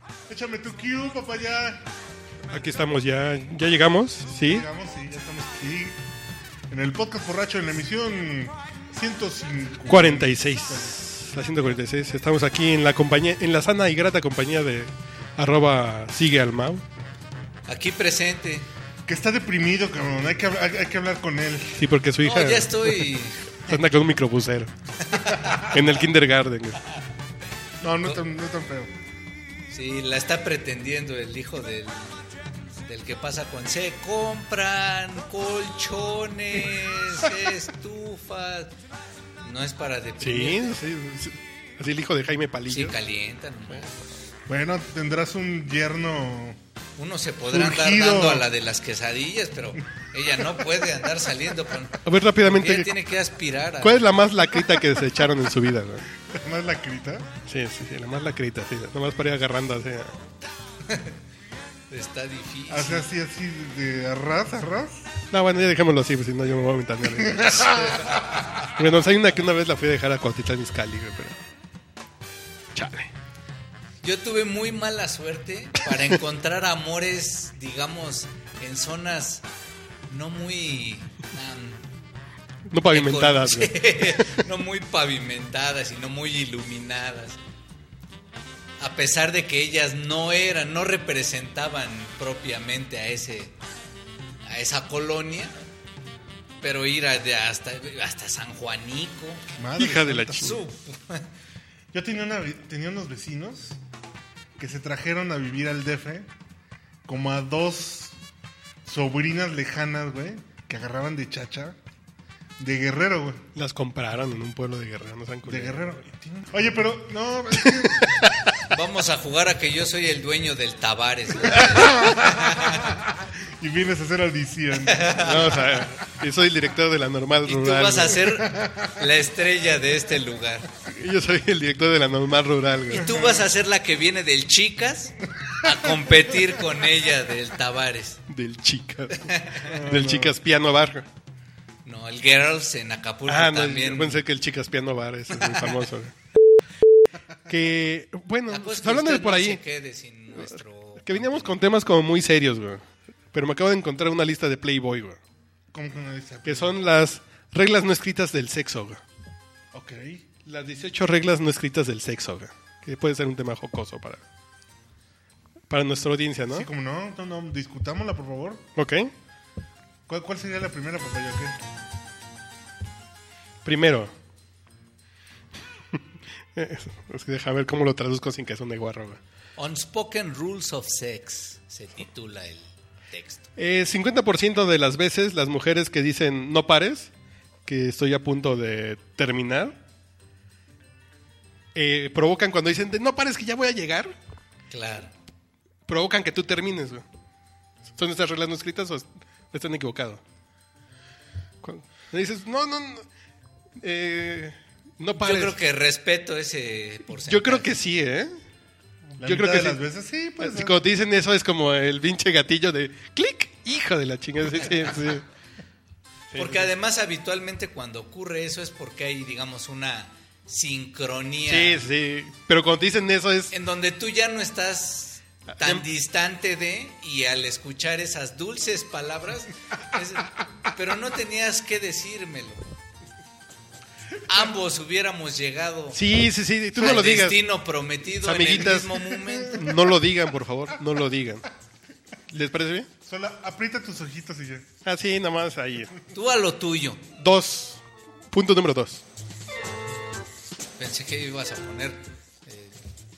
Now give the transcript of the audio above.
Échame tu cue, papaya. Aquí estamos ya. ¿Ya llegamos? ¿Sí? Llegamos y ya estamos aquí. En el podcast borracho, en la emisión 105. 46. La 146. Estamos aquí en la compañía, en la sana y grata compañía de arroba sigue al Mau. Aquí presente. Que está deprimido, cabrón. Hay que, hab- hay, hay que hablar con él. Sí, porque su No, hija ya estoy. anda con un microbusero. en el kindergarten. güey. No, Oh. no, tan, no tan feo. Sí, la está pretendiendo el hijo del, del que pasa con. Se compran colchones, estufas. No es para deprimir. Sí, sí. sí. Así el hijo de Jaime Sí, Palillo. calientan. nomás. Bueno, tendrás un yerno. Uno se podrá andar Urgido. dando a la de las quesadillas, pero ella no puede andar saliendo con. A ver, Ella rápidamente, tiene que aspirar a. ¿cuál es la más lacrita que se echaron en su vida? no? Más la crita. Sí, sí, sí, la más lacrita, sí. Nomás para ir agarrando así. Está difícil. Hace así, así, de arras, arras. No, bueno, ya dejémoslo así, pues, si no yo me voy a aventar. mira. bueno, o sea, hay una que una vez la fui a dejar a Cuautitlán Izcalli, güey, pero... Chale. Yo tuve muy mala suerte para encontrar amores, digamos, en zonas no muy. am, No pavimentadas, güey. eco- no muy pavimentadas y no muy iluminadas. A pesar de que ellas no eran, no representaban propiamente a ese. a esa colonia. Pero ir a- de hasta, hasta San Juanico. Madre Hija de la santa. ch- su- Yo tenía, una, tenía unos vecinos que se trajeron a vivir al DF como a dos sobrinas lejanas, güey, que agarraban de chacha. De guerrero, güey. Las compraron en un pueblo de Guerrero, no sean De culeros. guerrero. Y tiene- Oye, pero no, es que Vamos a jugar a que yo soy el dueño del Tabares. ¿no? Y vienes a hacer audición. No, o sea, yo soy el director de la normal Y tú rural. vas a güey. ser la estrella de este lugar. Yo soy el director de la normal rural, Y güey. tú vas a ser la que viene del Chicas a competir con ella del Tabares. Del chicas. Del chicas piano bar. No, el Girls en Acapulco Ah, no, también. yo pensé que el chicas piano bar ese es muy famoso. güey. que, bueno, pues, La cosa es que hablando de usted por no ahí... se quede sin nuestro- Que veníamos con temas como muy serios, güey. Pero me acabo de encontrar una lista de Playboy, güey. ¿Cómo que no dice? Que son las reglas no escritas del sexo, güey. Ok. Las 18 reglas no escritas del sexo, güey. Que puede ser un tema jocoso para, para nuestra audiencia, ¿no? Sí, como no, no, no, discutámosla, por favor. Ok. ¿Cuál, cuál sería la primera, papá? ¿Yo qué? Primero. es que deja ver cómo lo traduzco sin que suene guarro, güey. Unspoken Rules of Sex se titula el texto. Eh, 50% de las veces las mujeres que dicen no pares, que estoy a punto de terminar, eh, provocan cuando dicen de, no pares que ya voy a llegar, Claro. provocan que tú termines. güey. ¿Son estas reglas no escritas o est- están equivocados? Cuando dices, no, no, no, eh, no Yo pares. creo que respeto ese porcentaje. Yo creo que sí, ¿eh? La Yo creo mitad que de sí. las veces sí, pues. Así Cuando te dicen eso es como el pinche gatillo de clic, hijo de la chingada. Sí, sí, sí. Porque además habitualmente cuando ocurre eso es porque hay, digamos, una sincronía. Sí, sí. Pero cuando te dicen eso es. En donde tú ya no estás Ah, Ya- tan distante de y al escuchar esas dulces palabras, es- pero no tenías que decírmelo. Ambos hubiéramos llegado Sí, sí, sí. Tú al no lo digas. destino prometido Amiguitas. en el mismo momento. No lo digan, por favor. No lo digan. ¿Les parece bien? Solo aprieta tus ojitos y ya. Así, nada más ahí. Tú a lo tuyo. Dos. Punto número dos. Pensé que ibas a poner eh,